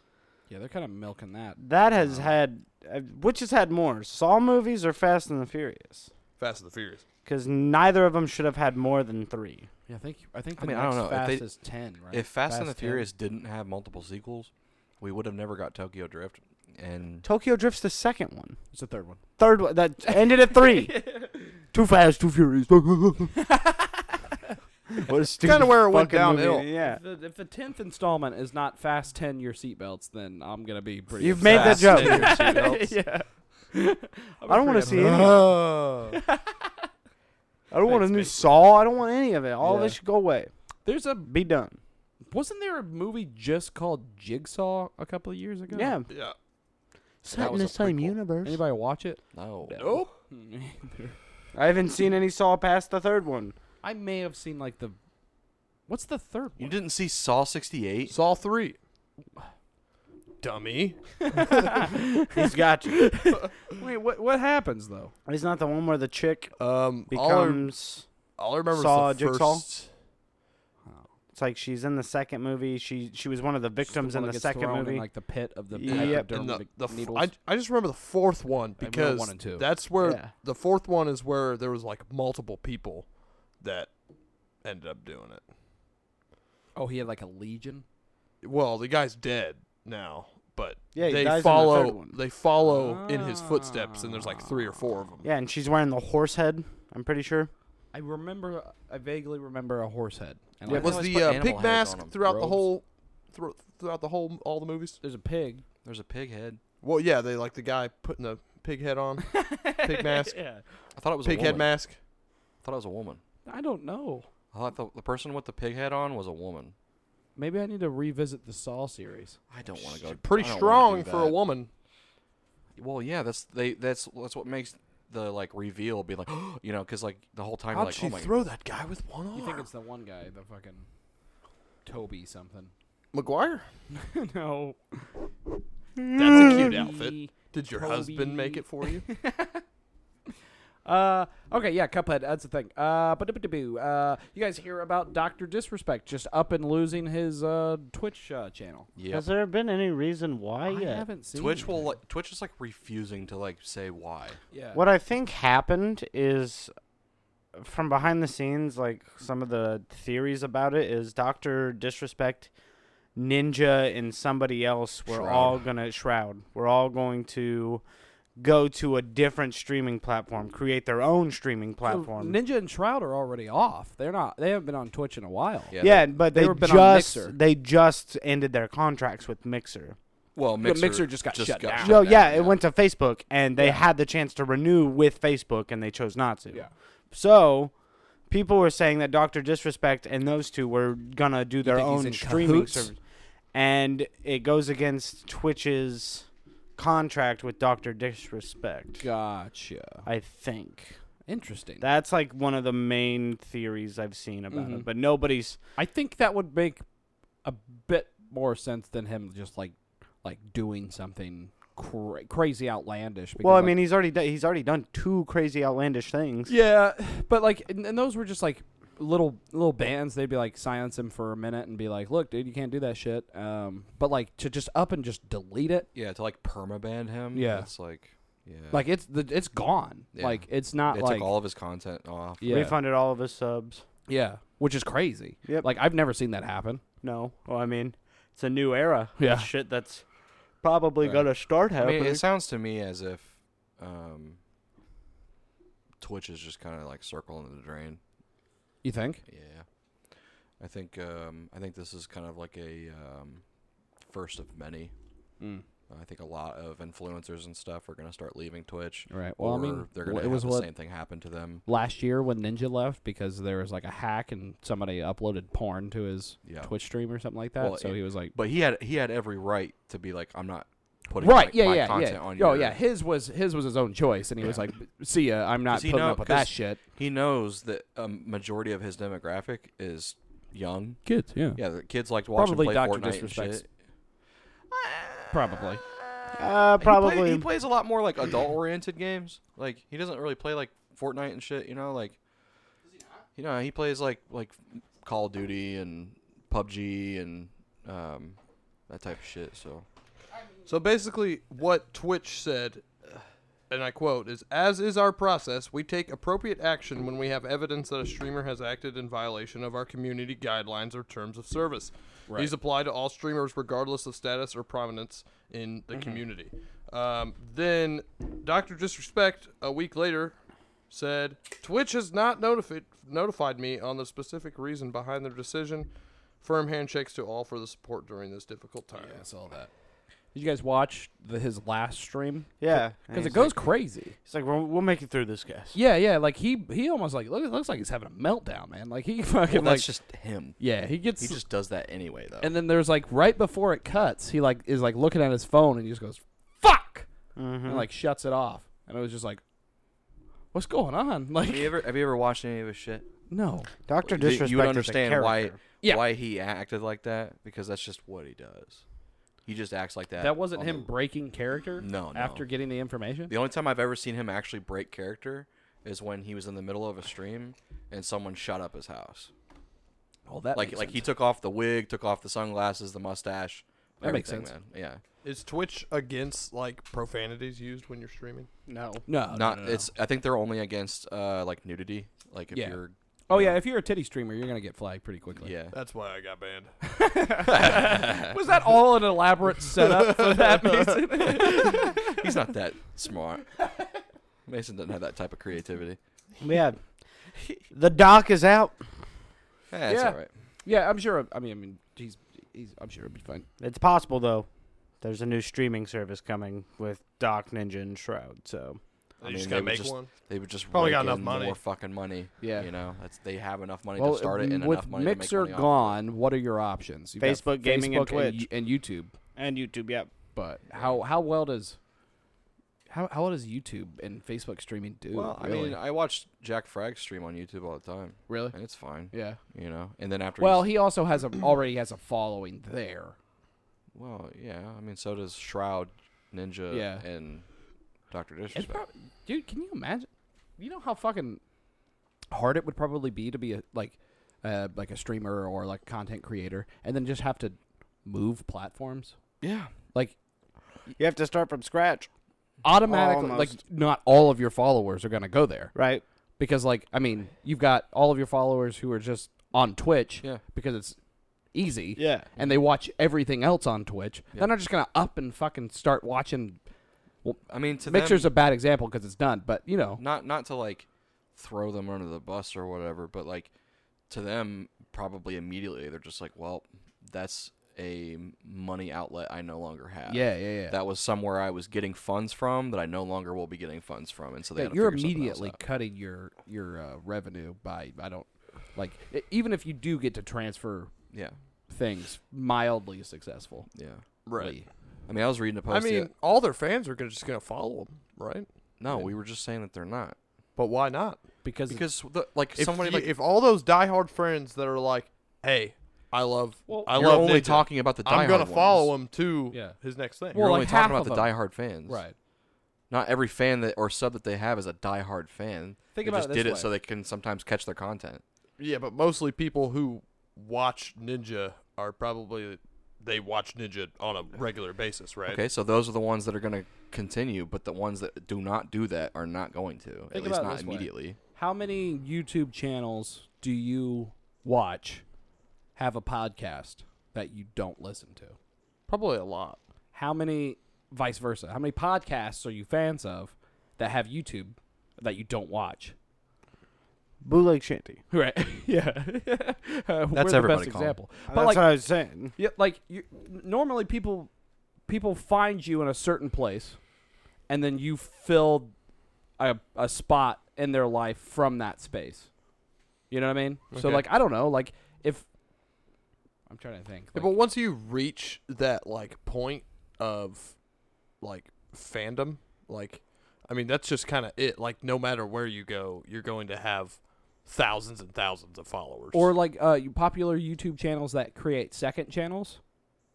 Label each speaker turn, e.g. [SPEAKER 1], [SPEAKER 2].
[SPEAKER 1] Yeah, they're kind of milking that.
[SPEAKER 2] That has
[SPEAKER 1] Wow.
[SPEAKER 2] had, uh, which has had more, Saw movies or Fast and the Furious?
[SPEAKER 3] Fast and the Furious.
[SPEAKER 2] Because neither of them should have had more than three.
[SPEAKER 1] Yeah, I think I think
[SPEAKER 4] I
[SPEAKER 1] the
[SPEAKER 4] mean, I
[SPEAKER 1] next
[SPEAKER 4] don't know, if
[SPEAKER 1] Fast
[SPEAKER 4] they-
[SPEAKER 1] is ten, right?
[SPEAKER 4] If Fast, and the
[SPEAKER 1] Fast 10.
[SPEAKER 4] Furious didn't have multiple sequels, we would have never got Tokyo Drift. And
[SPEAKER 2] Tokyo Drift's the second one.
[SPEAKER 1] it's the third one.
[SPEAKER 2] Third one that ended at three. too fast, too furious. what a stupid
[SPEAKER 3] Kinda where it went
[SPEAKER 2] fucking movie.
[SPEAKER 3] downhill.
[SPEAKER 2] Yeah,
[SPEAKER 1] If the, if the tenth installment is not Fast ten your seatbelts, then I'm gonna be pretty.
[SPEAKER 2] you've made that
[SPEAKER 4] fast
[SPEAKER 2] joke.
[SPEAKER 4] and your
[SPEAKER 1] upset.
[SPEAKER 4] seatbelts.
[SPEAKER 1] yeah.
[SPEAKER 2] I don't want to see any. of it.
[SPEAKER 3] Oh.
[SPEAKER 2] I don't want a
[SPEAKER 3] Thanks,
[SPEAKER 2] new
[SPEAKER 3] Mason.
[SPEAKER 2] Saw. I don't want any of it. All
[SPEAKER 1] Yeah.
[SPEAKER 2] this should go away.
[SPEAKER 1] There's a
[SPEAKER 2] Be done.
[SPEAKER 1] wasn't there a movie just called Jigsaw a couple of years ago?
[SPEAKER 2] Yeah.
[SPEAKER 3] yeah.
[SPEAKER 4] That
[SPEAKER 2] Set in
[SPEAKER 4] was
[SPEAKER 2] the
[SPEAKER 4] a
[SPEAKER 2] same
[SPEAKER 4] prequel.
[SPEAKER 2] universe.
[SPEAKER 1] Anybody watch it?
[SPEAKER 4] No.
[SPEAKER 3] Nope.
[SPEAKER 2] I haven't seen any Saw past the third one.
[SPEAKER 1] I may have seen like the. What's the third
[SPEAKER 4] You
[SPEAKER 1] one?
[SPEAKER 4] didn't see Saw 68?
[SPEAKER 3] Saw three. Dummy.
[SPEAKER 2] He's got you.
[SPEAKER 1] Wait, what what happens though?
[SPEAKER 2] He's not the one where the chick
[SPEAKER 3] Um, all I,
[SPEAKER 2] becomes.
[SPEAKER 3] all I remember
[SPEAKER 2] Saw
[SPEAKER 3] is the
[SPEAKER 2] Jigsaw?
[SPEAKER 3] first.
[SPEAKER 2] It's like she's in the second movie. She she was one of the victims
[SPEAKER 1] one
[SPEAKER 2] in
[SPEAKER 1] that
[SPEAKER 2] the
[SPEAKER 1] gets
[SPEAKER 2] second
[SPEAKER 1] thrown in,
[SPEAKER 2] movie.
[SPEAKER 1] like the pit of the
[SPEAKER 2] Yep.
[SPEAKER 3] And
[SPEAKER 1] hypodermic
[SPEAKER 3] the, the f-
[SPEAKER 1] needles.
[SPEAKER 3] I, I just remember the fourth one
[SPEAKER 1] remember
[SPEAKER 3] because
[SPEAKER 1] one and two.
[SPEAKER 3] that's where
[SPEAKER 2] Yeah.
[SPEAKER 3] the fourth one is where there was like multiple people that ended up doing it.
[SPEAKER 1] oh, he had like a legion.
[SPEAKER 3] Well, the guy's dead now, but
[SPEAKER 2] Yeah, he
[SPEAKER 3] they
[SPEAKER 2] dies in the
[SPEAKER 3] follow
[SPEAKER 2] third one.
[SPEAKER 3] they follow in his
[SPEAKER 4] Ah.
[SPEAKER 3] footsteps, and there's like three or four of them.
[SPEAKER 2] yeah, and she's wearing the horse head. I'm pretty sure.
[SPEAKER 1] I remember. I vaguely remember a horse head. And
[SPEAKER 4] Yeah,
[SPEAKER 1] I
[SPEAKER 4] Why
[SPEAKER 3] was
[SPEAKER 4] do they
[SPEAKER 3] the
[SPEAKER 4] always put
[SPEAKER 3] uh, pig
[SPEAKER 4] animal heads
[SPEAKER 3] mask
[SPEAKER 4] on 'em?
[SPEAKER 3] throughout the
[SPEAKER 1] Robes?
[SPEAKER 3] whole thro- throughout the whole all the movies?
[SPEAKER 1] there's a pig.
[SPEAKER 4] There's a pig head.
[SPEAKER 3] Well, yeah, they like the guy putting the pig head on, pig mask,
[SPEAKER 1] Yeah.
[SPEAKER 4] I thought it was
[SPEAKER 3] pig
[SPEAKER 4] a
[SPEAKER 3] head
[SPEAKER 4] woman.
[SPEAKER 3] mask.
[SPEAKER 4] I thought it was a woman.
[SPEAKER 1] I don't know.
[SPEAKER 4] I thought the, the person with the pig head on was a woman.
[SPEAKER 1] Maybe I need to revisit the Saw series.
[SPEAKER 4] I don't want to go.
[SPEAKER 3] Pretty
[SPEAKER 4] I don't wanna
[SPEAKER 3] strong
[SPEAKER 4] do
[SPEAKER 3] for a
[SPEAKER 4] that.
[SPEAKER 3] woman.
[SPEAKER 4] Well, yeah, that's they. That's that's what makes the like reveal be like, you know, because like the whole time you're
[SPEAKER 3] How'd
[SPEAKER 4] like,
[SPEAKER 3] she
[SPEAKER 4] oh my.
[SPEAKER 3] throw that guy with one
[SPEAKER 1] You think
[SPEAKER 3] arm?
[SPEAKER 1] it's the one guy, the fucking Toby something?
[SPEAKER 3] McGuire?
[SPEAKER 1] no.
[SPEAKER 3] That's a cute
[SPEAKER 1] Mm.
[SPEAKER 3] outfit. Did your husband make
[SPEAKER 1] Toby.
[SPEAKER 3] it for you?
[SPEAKER 1] Uh, okay, yeah, Cuphead. That's the thing. Uh, but uh, you guys hear about Doctor Disrespect just up and losing his uh Twitch uh, channel?
[SPEAKER 4] yeah.
[SPEAKER 2] Has there been any reason why uh,
[SPEAKER 1] I
[SPEAKER 2] yet?
[SPEAKER 1] haven't seen
[SPEAKER 4] Twitch
[SPEAKER 1] it.
[SPEAKER 4] will like Twitch is like refusing to like say why.
[SPEAKER 1] Yeah.
[SPEAKER 2] What I think happened is from behind the scenes, like some of the theories about it is Doctor Disrespect, Ninja, and somebody else were
[SPEAKER 4] Shroud.
[SPEAKER 2] all gonna shroud. We're all going to go to a different streaming platform, create their own streaming
[SPEAKER 1] So
[SPEAKER 2] platform.
[SPEAKER 1] Uh, Ninja and Shroud are already off. They're not. They haven't been on Twitch in a while.
[SPEAKER 4] Yeah.
[SPEAKER 2] yeah, but
[SPEAKER 1] they
[SPEAKER 2] they,
[SPEAKER 1] were been on Mixer.
[SPEAKER 2] just they just ended their contracts with Mixer.
[SPEAKER 4] Well,
[SPEAKER 1] Mixer
[SPEAKER 4] Mixer,
[SPEAKER 1] Mixer just got just shut got down. shut
[SPEAKER 2] No, yeah, it went to Facebook, and they had the chance to renew with Facebook, and they chose not to.
[SPEAKER 1] Yeah.
[SPEAKER 2] So people were saying that Doctor Disrespect and those two were gonna do their
[SPEAKER 1] think he's
[SPEAKER 2] own
[SPEAKER 1] in
[SPEAKER 2] streaming
[SPEAKER 1] cahoots?
[SPEAKER 2] service, and it goes against Twitch's contract with Doctor Disrespect.
[SPEAKER 1] Gotcha.
[SPEAKER 2] I think
[SPEAKER 1] Interesting.
[SPEAKER 2] that's like one of the main theories I've seen about
[SPEAKER 1] Mhm.
[SPEAKER 2] it, but nobody's.
[SPEAKER 1] I think that would make a bit more sense than him just like like doing something cra- crazy outlandish. Because,
[SPEAKER 2] Well, I
[SPEAKER 1] like,
[SPEAKER 2] mean, he's already do- he's already done two crazy outlandish things.
[SPEAKER 1] Yeah, but like, and, and those were just like little little bands. They'd be like silence him for a minute and be like, "Look, dude, you can't do that shit." Um, but like to just up and just delete it,
[SPEAKER 4] Yeah, to like permaban him.
[SPEAKER 1] Yeah.
[SPEAKER 4] it's like yeah,
[SPEAKER 1] like it's the it's gone.
[SPEAKER 4] Yeah.
[SPEAKER 1] Like it's not
[SPEAKER 4] they
[SPEAKER 1] like
[SPEAKER 4] took all of his content off.
[SPEAKER 1] yeah
[SPEAKER 2] Refunded all of his subs.
[SPEAKER 1] yeah, which is crazy.
[SPEAKER 2] Yep.
[SPEAKER 1] Like I've never seen that happen.
[SPEAKER 2] No. Well, I mean, it's a new era. of
[SPEAKER 1] Yeah.
[SPEAKER 2] Shit that's probably
[SPEAKER 4] Right.
[SPEAKER 2] going to start
[SPEAKER 4] I
[SPEAKER 2] happening.
[SPEAKER 4] mean, it sounds to me as if um, Twitch is just kind of like circling the drain.
[SPEAKER 1] You think?
[SPEAKER 4] Yeah, I think um, I think this is kind of like a um, first of many.
[SPEAKER 1] Mm.
[SPEAKER 4] I think a lot of influencers and stuff are going to start leaving Twitch.
[SPEAKER 1] All right. Well, I
[SPEAKER 4] or
[SPEAKER 1] mean,
[SPEAKER 4] they're going to
[SPEAKER 1] it
[SPEAKER 4] have
[SPEAKER 1] was
[SPEAKER 4] the
[SPEAKER 1] what
[SPEAKER 4] same thing happen to them.
[SPEAKER 1] last year when Ninja left because there was like a hack and somebody uploaded porn to his
[SPEAKER 4] Yeah.
[SPEAKER 1] Twitch stream or something like that.
[SPEAKER 4] Well,
[SPEAKER 1] so
[SPEAKER 4] it-
[SPEAKER 1] he was like,
[SPEAKER 4] But he had he had every right to be like, I'm not putting
[SPEAKER 1] Right?
[SPEAKER 4] like,
[SPEAKER 1] yeah,
[SPEAKER 4] my
[SPEAKER 1] yeah,
[SPEAKER 4] content
[SPEAKER 1] yeah.
[SPEAKER 4] on
[SPEAKER 1] Oh,
[SPEAKER 4] your
[SPEAKER 1] yeah. His was his was his own choice, and he was like, "See ya, I'm not
[SPEAKER 4] Does he
[SPEAKER 1] putting
[SPEAKER 4] know-
[SPEAKER 1] up with that
[SPEAKER 4] 'cause-
[SPEAKER 1] shit."
[SPEAKER 4] He knows that a majority of his demographic is young.
[SPEAKER 1] Kids,
[SPEAKER 4] Yeah, the kids like to watch
[SPEAKER 1] Probably
[SPEAKER 4] him play
[SPEAKER 1] Dr.
[SPEAKER 4] Fortnite and
[SPEAKER 1] Disrespects.
[SPEAKER 4] shit.
[SPEAKER 1] probably.
[SPEAKER 2] Uh,
[SPEAKER 4] He play- He,
[SPEAKER 2] probably.
[SPEAKER 4] plays a lot more like adult-oriented games. Like he doesn't really play like Fortnite and shit. You know, like you know he plays like like Call of Duty and PUBG and um, that type of shit. So
[SPEAKER 3] So basically, what Twitch said, and I quote, is As is our process, we take appropriate action when we have evidence that a streamer has acted in violation of our community guidelines or terms of service. These apply to all streamers, regardless of status or prominence in the community. Um, then Dr. Disrespect, a week later, said Twitch has not notifi- notified me on the specific reason behind their decision. Firm handshakes to all for the support during this difficult time.
[SPEAKER 1] I saw that. Did you guys watch the, his last stream?
[SPEAKER 2] yeah, And
[SPEAKER 1] Because it
[SPEAKER 2] he's
[SPEAKER 1] goes crazy.
[SPEAKER 2] Like, he's like, we'll, we'll make it through this, guys.
[SPEAKER 1] Yeah, yeah. Like he he almost like look, looks like he's having a meltdown, man. Like he
[SPEAKER 4] Well,
[SPEAKER 1] fucking like
[SPEAKER 4] that's just him.
[SPEAKER 1] yeah. He gets
[SPEAKER 4] He just does that anyway, though.
[SPEAKER 1] and then there's like right before it cuts, he like is like looking at his phone and he just goes fuck
[SPEAKER 2] Mm-hmm.
[SPEAKER 1] and like shuts it off. And it was just like, what's going on? Like
[SPEAKER 4] have you ever have you ever watched any of his shit?
[SPEAKER 1] no.
[SPEAKER 2] Doctor
[SPEAKER 4] You-
[SPEAKER 2] Disrespect.
[SPEAKER 4] You would understand why
[SPEAKER 1] Yeah.
[SPEAKER 4] why he acted like that because that's just what he does. He just acts like that.
[SPEAKER 1] That wasn't
[SPEAKER 4] on
[SPEAKER 1] him
[SPEAKER 4] The,
[SPEAKER 1] breaking character.
[SPEAKER 4] No, no.
[SPEAKER 1] After getting the information.
[SPEAKER 4] the only time I've ever seen him actually break character is when he was in the middle of a stream and someone shot up his house.
[SPEAKER 1] Oh, that
[SPEAKER 4] like
[SPEAKER 1] makes
[SPEAKER 4] like he
[SPEAKER 1] sense.
[SPEAKER 4] took off the wig, took off the sunglasses, the mustache.
[SPEAKER 1] That makes
[SPEAKER 4] everything,
[SPEAKER 1] sense.
[SPEAKER 4] Man. Yeah.
[SPEAKER 3] Is Twitch against like profanities used when you're streaming?
[SPEAKER 2] No.
[SPEAKER 1] no, no,
[SPEAKER 4] Not
[SPEAKER 1] Oh, no, no.
[SPEAKER 4] it's I think they're only against uh like nudity. Like if
[SPEAKER 1] Yeah.
[SPEAKER 4] you're
[SPEAKER 1] oh yeah. If you're a titty streamer, you're gonna get flagged pretty quickly.
[SPEAKER 4] yeah.
[SPEAKER 3] That's why I got banned.
[SPEAKER 1] Was that all an elaborate setup for that? Mason?
[SPEAKER 4] He's not that smart. Mason doesn't have that type of creativity.
[SPEAKER 2] Yeah. the doc is out.
[SPEAKER 4] Yeah, it's
[SPEAKER 1] Yeah.
[SPEAKER 4] all right.
[SPEAKER 1] yeah, I'm sure. I mean, I mean, he's he's. I'm sure it'll be fine.
[SPEAKER 2] It's possible though. There's a new streaming service coming with Doc Ninja and Shroud. So
[SPEAKER 4] I
[SPEAKER 3] you
[SPEAKER 4] mean, they
[SPEAKER 3] just gotta
[SPEAKER 4] would
[SPEAKER 3] make
[SPEAKER 4] just-
[SPEAKER 3] one.
[SPEAKER 4] They would just
[SPEAKER 3] Probably
[SPEAKER 4] rake
[SPEAKER 3] got enough
[SPEAKER 4] in
[SPEAKER 3] money.
[SPEAKER 4] more fucking money.
[SPEAKER 1] Yeah.
[SPEAKER 4] you know that's they have enough money
[SPEAKER 1] well,
[SPEAKER 4] to start it and
[SPEAKER 1] with
[SPEAKER 4] enough money
[SPEAKER 1] Mixer
[SPEAKER 4] to make money off.
[SPEAKER 1] gone, what are your options? You've got
[SPEAKER 2] Facebook, gaming, and
[SPEAKER 1] Facebook
[SPEAKER 2] Twitch.
[SPEAKER 1] and, y- and YouTube.
[SPEAKER 2] and YouTube. Yep.
[SPEAKER 1] But how how well does how how well does YouTube and Facebook streaming do?
[SPEAKER 4] Well, I
[SPEAKER 1] really?
[SPEAKER 4] mean, I watch Jack Frag stream on YouTube all the time,
[SPEAKER 1] really,
[SPEAKER 4] and it's fine.
[SPEAKER 1] yeah.
[SPEAKER 4] You know, and then after
[SPEAKER 1] Well,
[SPEAKER 4] he's-
[SPEAKER 1] he also has a already has a following there.
[SPEAKER 4] well, yeah. I mean, so does Shroud, Ninja,
[SPEAKER 1] Yeah.
[SPEAKER 4] and Doctor
[SPEAKER 1] It's
[SPEAKER 4] Disrespect.
[SPEAKER 1] prob- dude, can you imagine? You know how fucking hard it would probably be to be a like uh, like a streamer or like content creator, and then just have to move platforms.
[SPEAKER 4] yeah,
[SPEAKER 1] Like
[SPEAKER 2] You have to start from scratch.
[SPEAKER 1] automatically, like
[SPEAKER 2] Almost.
[SPEAKER 1] not all of your followers are gonna go there
[SPEAKER 2] Right.
[SPEAKER 1] because, like, I mean, you've got all of your followers who are just on Twitch
[SPEAKER 4] Yeah.
[SPEAKER 1] because it's easy,
[SPEAKER 2] Yeah.
[SPEAKER 1] and they watch everything else on Twitch. They're not just gonna up and fucking start watching.
[SPEAKER 4] I mean, to
[SPEAKER 1] Mixer's
[SPEAKER 4] them,
[SPEAKER 1] a bad example because it's done, but you know,
[SPEAKER 4] not not to like throw them under the bus or whatever, but like to them, probably immediately they're just like, well, that's a money outlet I no longer have.
[SPEAKER 1] yeah, yeah, yeah.
[SPEAKER 4] that was somewhere I was getting funds from that I no longer will be getting funds from, and so they
[SPEAKER 1] Yeah,
[SPEAKER 4] had to
[SPEAKER 1] you're
[SPEAKER 4] figure something else
[SPEAKER 1] immediately
[SPEAKER 4] out.
[SPEAKER 1] cutting your your uh, revenue by I don't like e- even if you do get to transfer
[SPEAKER 4] yeah,
[SPEAKER 1] things mildly successful.
[SPEAKER 4] yeah, I mean, I was reading a
[SPEAKER 3] I
[SPEAKER 4] post. the-
[SPEAKER 3] mean, all their fans are gonna, just going to follow them, right?
[SPEAKER 4] no, we were just saying that they're not
[SPEAKER 3] But why not?
[SPEAKER 1] Because,
[SPEAKER 4] because the, like
[SPEAKER 3] If
[SPEAKER 4] somebody
[SPEAKER 3] you-
[SPEAKER 4] like
[SPEAKER 3] if all those diehard friends that are like, "Hey, I love, I
[SPEAKER 4] you're
[SPEAKER 3] love
[SPEAKER 4] only
[SPEAKER 3] Ninja.
[SPEAKER 4] talking about the diehard
[SPEAKER 3] I'm gonna
[SPEAKER 4] ones.
[SPEAKER 3] follow him to
[SPEAKER 1] Yeah.
[SPEAKER 3] his next thing."
[SPEAKER 4] You're
[SPEAKER 1] Well,
[SPEAKER 4] only
[SPEAKER 1] like, half
[SPEAKER 4] talking about
[SPEAKER 1] of
[SPEAKER 4] the
[SPEAKER 1] them.
[SPEAKER 4] diehard fans,
[SPEAKER 1] right.
[SPEAKER 4] Not every fan that or sub that they have is a diehard fan.
[SPEAKER 1] Think
[SPEAKER 4] they
[SPEAKER 1] about
[SPEAKER 4] just
[SPEAKER 1] it this
[SPEAKER 4] did
[SPEAKER 1] way.
[SPEAKER 4] it so they can sometimes catch their content.
[SPEAKER 3] yeah, but mostly people who watch Ninja are probably they watch Ninja on a regular basis, right?
[SPEAKER 4] Okay, so those are the ones that are going to continue, but the ones that do not do that are not going to. at
[SPEAKER 1] Think
[SPEAKER 4] least
[SPEAKER 1] about it
[SPEAKER 4] not
[SPEAKER 1] this way.
[SPEAKER 4] immediately.
[SPEAKER 1] How many YouTube channels do you watch have a podcast that you don't listen to?
[SPEAKER 3] Probably a lot.
[SPEAKER 1] How many vice versa? How many podcasts are you fans of that have YouTube that you don't watch?
[SPEAKER 2] Bootleg shanty.
[SPEAKER 1] Right. yeah. Uh, we're the best
[SPEAKER 4] everybody, Colin.
[SPEAKER 1] example.
[SPEAKER 2] But
[SPEAKER 1] But
[SPEAKER 2] That's
[SPEAKER 1] like
[SPEAKER 2] what I was saying.
[SPEAKER 1] Yeah, like you, normally people people find you in a certain place, and then you fill a a spot in their life from that space. You know what I mean? So
[SPEAKER 3] Okay.
[SPEAKER 1] like I don't know, like if I'm trying to think.
[SPEAKER 3] Yeah,
[SPEAKER 1] like-
[SPEAKER 3] but once you reach that like point of like fandom. Like, I mean, that's just kind of it. Like, no matter where you go, you're going to have thousands and thousands of followers.
[SPEAKER 1] or like uh, you- popular YouTube channels that create second channels